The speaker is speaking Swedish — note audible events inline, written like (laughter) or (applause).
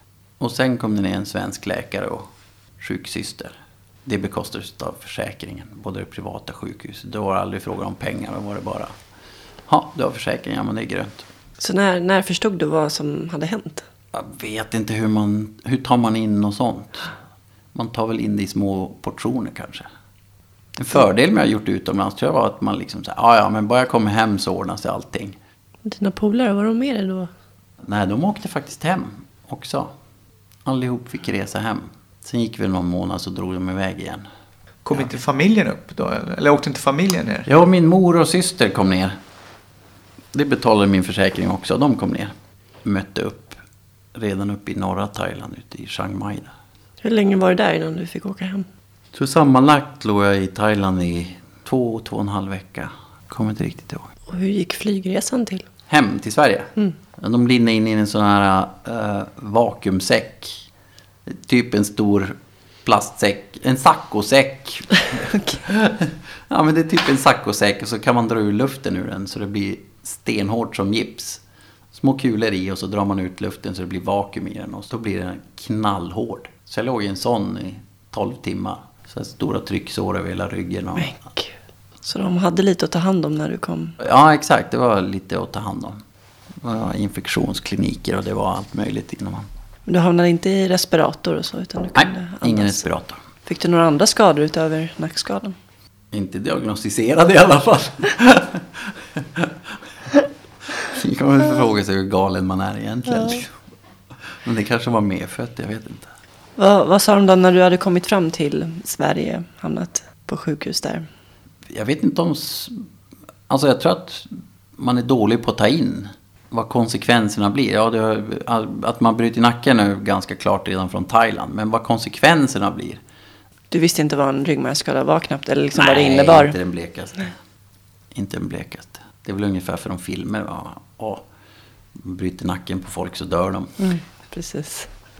Och sen kom det ner en svensk läkare och sjuksyster. Det bekostades av försäkringen, både det privata sjukhuset. Då var det aldrig fråga om pengar, då var det bara Ja, du har försäkring, ja men det är grönt. Så när, när förstod du vad som hade hänt? Jag vet inte hur man, hur tar man in något sånt? Man tar väl in det i små portioner kanske. En fördel med att ha gjort utomlands tror jag var att man liksom säger, ja ja men bara jag kommer hem så ordnar sig allting. Dina polare, var de med dig då? Nej, de åkte faktiskt hem också. Allihop fick resa hem. Sen gick vi någon månad så drog de iväg igen. Kom ja. inte familjen upp då? Eller åkte inte familjen ner? Ja, min mor och syster kom ner. Det betalade min försäkring också. De kom ner. Mötte upp redan uppe i norra Thailand, ute i Chiang Mai. Hur länge var du där innan du fick åka hem? Så sammanlagt låg jag i Thailand i två, två och en halv vecka. Kommer inte riktigt ihåg. Och hur gick flygresan till? Hem till Sverige? Mm. De lindade in i en sån här uh, vakuumsäck. Typ en stor plastsäck, en saccosäck. (laughs) ja men det är typ en saccosäck och så kan man dra ur luften ur den så det blir stenhårt som gips. Små kulor i och så drar man ut luften så det blir vakuum i den och så blir den knallhård. Så jag låg i en sån i 12 timmar. Så stora trycksår över hela ryggen. Och... Så de hade lite att ta hand om när du kom? Ja, exakt. Det var lite att ta hand om. Det var infektionskliniker och det var allt möjligt man... Men du hamnade inte i respirator och så? Utan du Nej, ingen respirator. Fick du några andra skador utöver nackskadan? Inte diagnostiserade i alla fall. Det kan man fråga sig hur galen man är egentligen. Ja. Men det kanske var medfött, jag vet inte. Vad, vad sa de då när du hade kommit fram till Sverige, hamnat på sjukhus där? Jag vet inte om... Alltså jag tror att man är dålig på att ta in vad konsekvenserna blir. Ja, det, att man bryter nacken är ganska klart redan från Thailand. Men vad konsekvenserna blir. Du visste inte vad en ryggmärgsskada var knappt? Eller liksom Nej, vad det innebar? inte den blekaste. Nej. Inte den blekaste. Det är väl ungefär för de filmer. Va? Åh, bryter nacken på folk så dör de. Mm, precis.